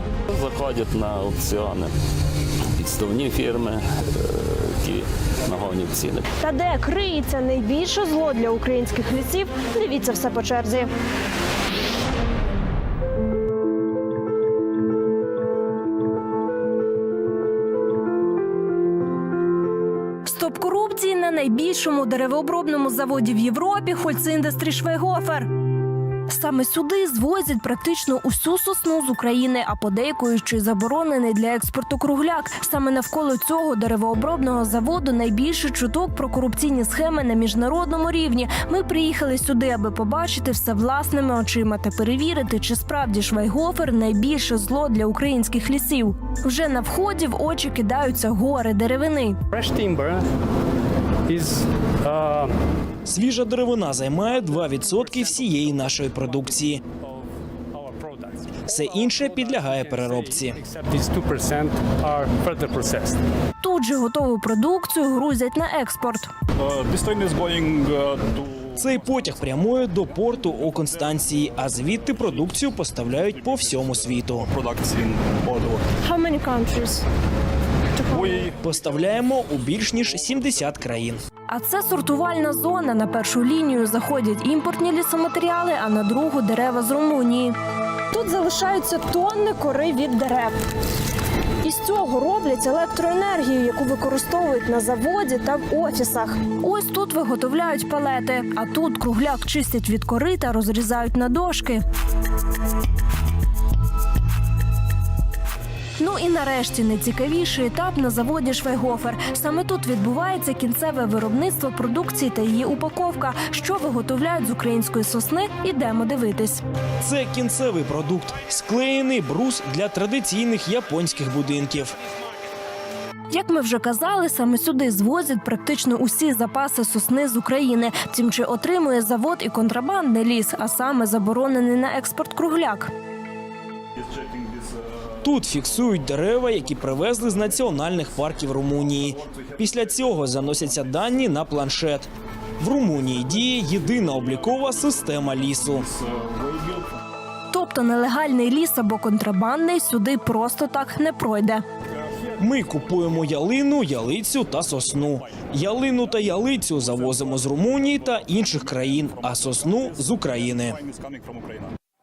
Заходять на аукціони підставні фірми, е, які нагонять ціни. Та де криється найбільше зло для українських лісів? Дивіться все по черзі. Найбільшому деревообробному заводі в Європі Хольціндестрі Швейгофер. Саме сюди звозять практично усю сосну з України, а й заборонений для експорту кругляк. Саме навколо цього деревообробного заводу найбільше чуток про корупційні схеми на міжнародному рівні. Ми приїхали сюди, аби побачити все власними очима та перевірити, чи справді Швайгофер найбільше зло для українських лісів. Вже на вході в очі кидаються гори деревини. Fresh timber is uh, Свіжа деревина займає 2% всієї нашої продукції. Все інше підлягає переробці. Except these 2% are further processed. Тут же готову продукцію грузять на експорт. Uh, uh, Цей потяг прямує до порту у Констанції, а звідти продукцію поставляють по всьому світу. Поставляємо у більш ніж 70 країн. А це сортувальна зона. На першу лінію заходять імпортні лісоматеріали, а на другу дерева з Румунії. Тут залишаються тонни кори від дерев. Із цього роблять електроенергію, яку використовують на заводі та в офісах. Ось тут виготовляють палети, а тут кругляк чистять від кори та розрізають на дошки. Ну і нарешті найцікавіший етап на заводі Швайгофер. Саме тут відбувається кінцеве виробництво продукції та її упаковка. Що виготовляють з української сосни, ідемо дивитись. Це кінцевий продукт, склеєний брус для традиційних японських будинків. Як ми вже казали, саме сюди звозять практично усі запаси сосни з України. Втім, чи отримує завод і контрабандний ліс, а саме заборонений на експорт кругляк. Тут фіксують дерева, які привезли з національних парків Румунії. Після цього заносяться дані на планшет. В Румунії діє єдина облікова система лісу. Тобто нелегальний ліс або контрабандний сюди просто так не пройде. Ми купуємо ялину, ялицю та сосну. Ялину та ялицю завозимо з Румунії та інших країн, а сосну з України.